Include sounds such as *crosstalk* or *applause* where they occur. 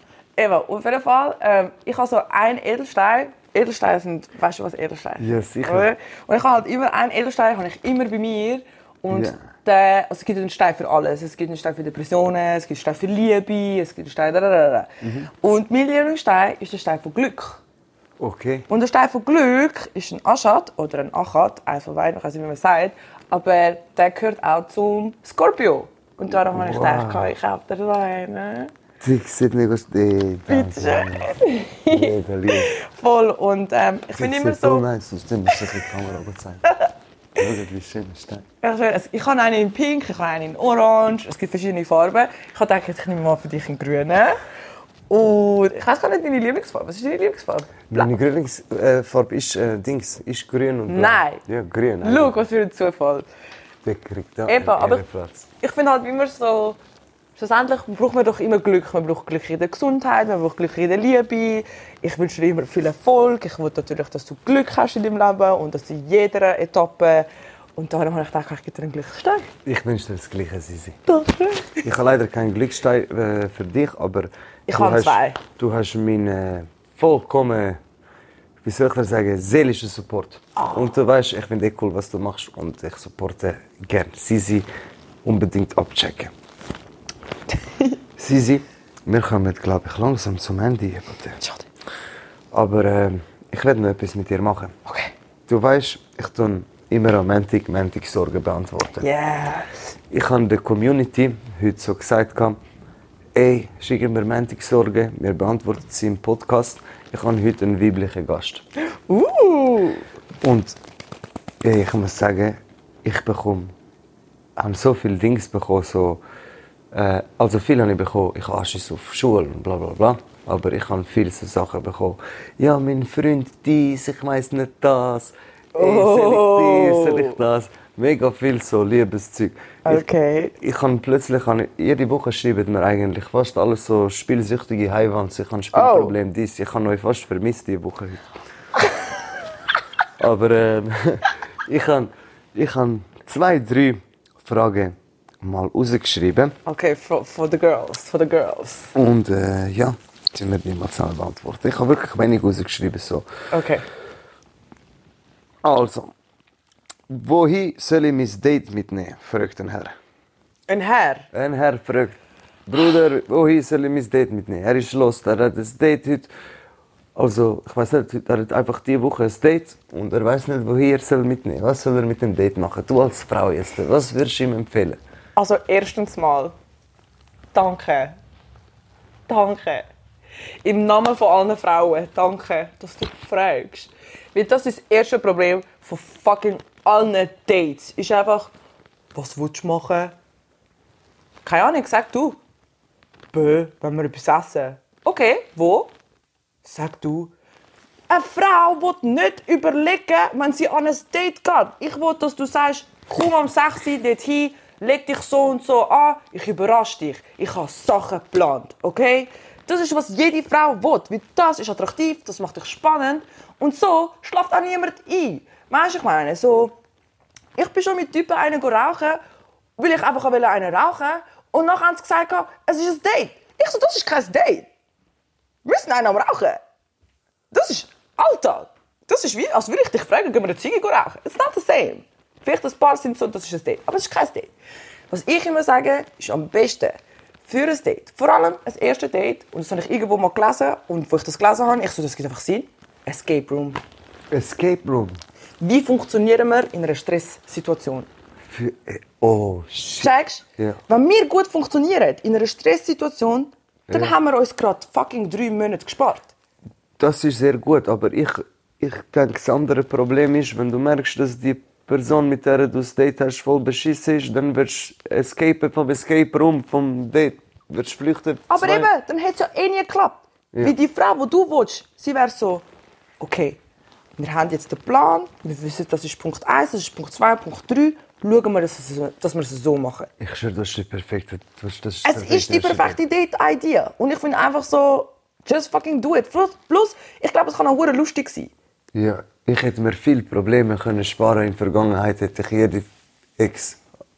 Eben, auf jeden Fall, ähm, ich habe so einen Edelstein. Edelsteine sind, weißt du was Edelsteine sind? Ja, sicher. Oder? Und ich habe halt immer einen Edelstein, habe ich immer bei mir. Und Ja. der, also es gibt einen Stein für alles. Es gibt einen Stein für Depressionen, es gibt einen Stein für Liebe, es gibt einen Stein... Da, da, da, da. Mhm. Und mein Lieblingsstein ist der Stein von Glück. Okay. Und der Stein von Glück ist ein Aschat oder ein Achat, eins von beiden, ich weiß nicht, wie man sagt, aber der gehört auch zum Scorpio. Und darum habe ich Wow. gedacht, ich kaufe dir so einen. ne? Zig sind nicht aus der Bitte Voll. Und ähm, ich bin immer so so... nice aus, dann musst du die Kamera oben zeigen. Schau, wie schön ist das. Ich, schwöre, es- also ich habe einen in Pink, ich habe einen in Orange, es gibt verschiedene Farben. Ich habe gedacht, ich nehme mal für dich einen grünen. Und ich weiß gar nicht deine Lieblingsfarbe. Was ist deine Lieblingsfarbe? Blau. Meine Gründungsfarbe ist äh, Dings, ist grün und blau. Nein. Ja, grün. Schau, was für ein Zufall. Der kriegt da Eben, einen aber- Ehrenplatz. ich finde halt immer so, schlussendlich braucht man doch immer Glück. Man braucht Glück in der Gesundheit, man braucht Glück in der Liebe. Ich wünsche dir immer viel Erfolg. Ich will natürlich, dass du Glück hast in deinem Leben und dass in jeder Etappe. Und darum habe ich gedacht, ich gebe dir einen Glücksstein. Ich wünsche dir das Gleiche, Sisi. Danke. Ich habe leider keinen Glückstein äh, für dich, aber... Ich du habe hast- zwei. Du hast meinen äh, vollkommen, wie soll ich das sagen, seelischen Support. Und du weißt, ich finde eh cool, was du machst und ich supporte gern. Sisi, unbedingt abchecken. Sisi, wir kommen, glaube ich, langsam zum Ende. hier, bitte. Schade. Aber ähm, ich werde noch etwas mit dir machen. Okay. Du weißt, ich tun immer am Montag, Montag Sorgen beantworten. Yes. Ich habe der Community heute so gesagt, gehabt, ey, schicken mir Montag Sorgen, wir beantworten sie im Podcast. Ich habe heute einen weiblichen Gast. Uh. Und ey, ich muss sagen, ich bekomme, habe so viele Dings bekommen, so, äh, also viel habe ich bekommen, ich habe Anschiss auf Schule und bla bla bla, aber ich habe viele so Sachen bekommen. Ja, mein Freund dies, ich weiß nicht das, ey, soll ich dies, soll ich das, mega viel so Liebeszeug. Okay. Ich, ich habe plötzlich, habe, ich- jede Woche schreiben mir eigentlich fast alles so spielsüchtige Heimwans, ich habe Spielproblem, dies, ich habe euch fast vermisst diese Woche heute. Aber ähm, *laughs* ich habe ich han zwei, drei Fragen mal rausgeschrieben. Okay, for, for the girls, for the girls. Und äh, ja, sind wir nicht mal schnell beantwortet. Ich habe wirklich wenig rausgeschrieben. So. Okay. Also, wohin soll ich mein Date mitnehmen? fragt ein Herr. Ein Herr. Ein Herr fragt, Bruder, wohin soll ich mein Date mitnehmen? Er ist los, er hat das Date heute. Also, ich weiß nicht, er hat einfach diese Woche ein Date und er weiß nicht, wohin er soll mitnehmen. Was soll er mit dem Date machen? Du als Frau jetzt, was würdest du ihm empfehlen? Also erstens mal, danke. Danke. Im Namen von allen Frauen, danke, dass du fragst. Weil das ist das erste Problem von fucking allen Dates. Ist einfach, was willst du machen? Keine Ahnung, sag du. Bö, wenn wir etwas essen. Okay, wo? Sag du. Eine Frau will nicht überlegen, wenn sie an ein Date geht. Ich will, dass du sagst, komm am 6 Uhr dorthin, leg dich so und so an, ich überrasche dich. Ich habe Sachen geplant, okay? Das ist, was jede Frau will, weil das ist attraktiv, das macht dich spannend. Und so schlaft auch niemand ein. Weißt du, ich meine, so... Ich bin schon mit Typen einen go rauchen, weil ich einfach wollte einen rauchen Und nachher haben sie gesagt, es ist ein Date. Ich so, das ist kein Date. Wir sind einen am Rauchen. Das ist Alltag. Das ist wie, als würde ich dich fragen, gehen wir eine Ziege rauchen. It's not the same. Vielleicht ein paar sind so, das ist ein Date. Aber es ist kein Date. Was ich immer sage, ist am besten für ein Date. Vor allem das erste Date. Und das habe ich irgendwo mal gelesen. Und wo ich das gelesen habe, ich so, das gibt einfach Sinn. Escape Room. Escape Room. Wie funktionieren wir in einer Stresssituation? Für, äh, oh, shit. Checkst? Ja. Wenn wir gut funktionieren in einer Stresssituation, dann haben wir uns gerade fucking drei Monate gespart. Das ist sehr gut, aber ich, ich denke, das andere Problem ist, wenn du merkst, dass die Person, mit der du das Date hast, voll beschissen ist, dann wirst du escapen vom Escape Room, vom Date, wirst flüchten. Aber Zwei- eben, dann hätte es ja eh nie geklappt. Ja. Wie die Frau, die du willst, sie wäre so, okay, wir haben jetzt den Plan, wir wissen, das ist Punkt 1, das ist Punkt 2, Punkt 3, schauen wir, dass, es, so- dass wir es so machen. Ich schwöre, das ist die perfekte. Das ist, das ist Es ist die perfekte Date-Idee. Und ich finde einfach so, just fucking do it. Plus, plus ich glaube, es kann auch hure lustig sein. Ja, ich hätte mir viele Probleme können sparen in der Vergangenheit, hätte ich jede Ex